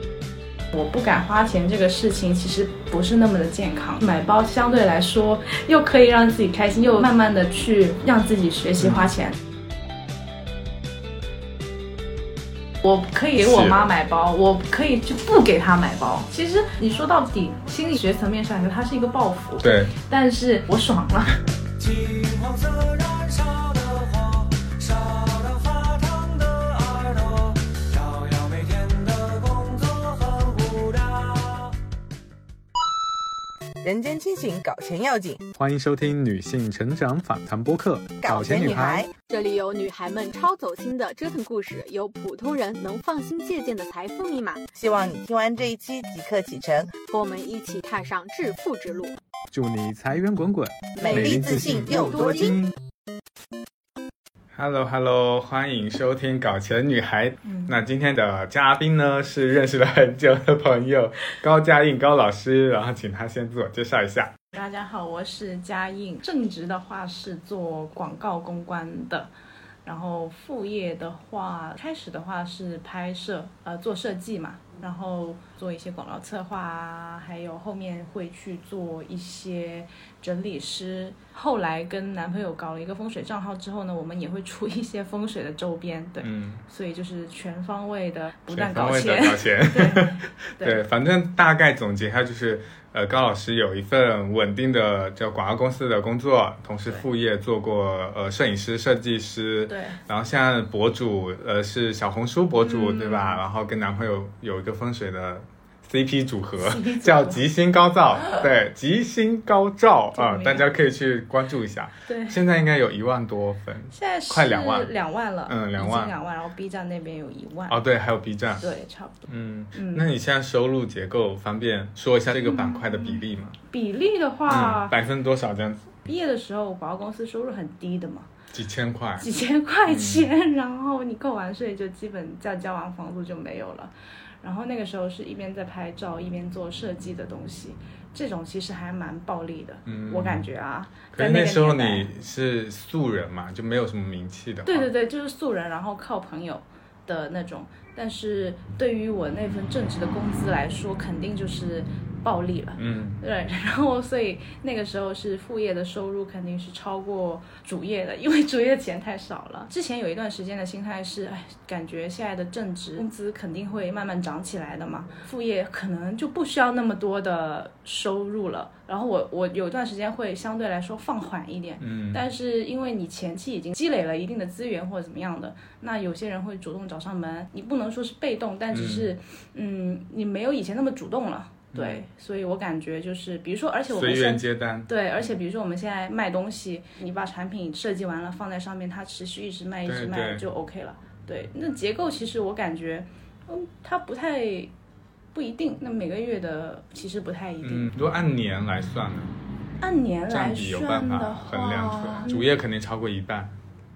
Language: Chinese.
我不敢花钱这个事情其实不是那么的健康。买包相对来说又可以让自己开心，又慢慢的去让自己学习花钱。我可以给我妈买包，我可以就不给她买包。其实你说到底，心理学层面上来说，它是一个报复。对，但是我爽了。金黄色燃烧的火，烧到发烫的耳朵，瑶瑶每天的工作很无聊。人间清醒，搞钱要紧，欢迎收听女性成长访谈播客《搞钱女孩。这里有女孩们超走心的折腾故事，有普通人能放心借鉴的财富密码，希望你听完这一期即刻启程，和我们一起踏上致富之路。祝你财源滚滚，美丽自信又多金。。 Hello Hello，欢迎收听《搞钱女孩》嗯那今天的嘉宾呢是认识了很久的朋友高佳印高老师，然后请他先自我介绍一下。大家好，我是佳印，正职的话是做广告公关的，然后副业的话，开始的话是拍摄，呃，做设计嘛，然后做一些广告策划啊，还有后面会去做一些整理师。后来跟男朋友搞了一个风水账号之后呢，我们也会出一些风水的周边，对，嗯，所以就是全方位的，不但全搞方位的钱，搞钱。 对，对，反正大概总结一下就是，呃，高老师有一份稳定的叫广告公司的工作，同时副业做过呃摄影师、设计师，对，然后现在博主呃是小红书博主、嗯对吧？然后跟男朋友有一个风水的 CP 组合， CP 组合叫吉星 高照，对，吉星高照救啊、命大家可以去关注一下。对。现在应该有一万多粉现在是快两万两万了，嗯两万已经两万，然后 B 站那边有一万，哦，对，还有 B 站，对，差不多。嗯，嗯那你现在收入结构方便说一下这个板块的比例吗？比例的话，嗯，百分之多少这样子？毕业的时候广告公司收入很低的嘛，几千块，几千块嗯钱，然后你扣完税就基本再交完房租就没有了。然后那个时候是一边在拍照一边做设计的东西，这种其实还蛮暴利的，嗯我感觉啊。可在是那那个时候年代你是素人嘛，就没有什么名气的。对对，对，就是素人，然后靠朋友的那种。但是对于我那份正职的工资来说，肯定就是暴利了。嗯，对，然后所以那个时候是副业的收入肯定是超过主业的，因为主业钱太少了。之前有一段时间的心态是，哎，感觉现在的正职工资肯定会慢慢涨起来的嗯嘛，副业可能就不需要那么多的收入了。然后我我有一段时间会相对来说放缓一点，嗯，但是因为你前期已经积累了一定的资源或者怎么样的，那有些人会主动找上门，你不能说是被动，但只是嗯你没有以前那么主动了。对，所以我感觉就是，比如说，而且我嗯随们缘现接单。对，而且比如说我们现在卖东西，你把产品设计完了放在上面，它持续一直卖，一直对卖对就 OK 了。对，那结构其实我感觉，嗯，它不太不一定，那每个月的其实不太一定。嗯，如果按年来算呢，按年占来比有算办的法话，衡量出来，主业肯定超过一半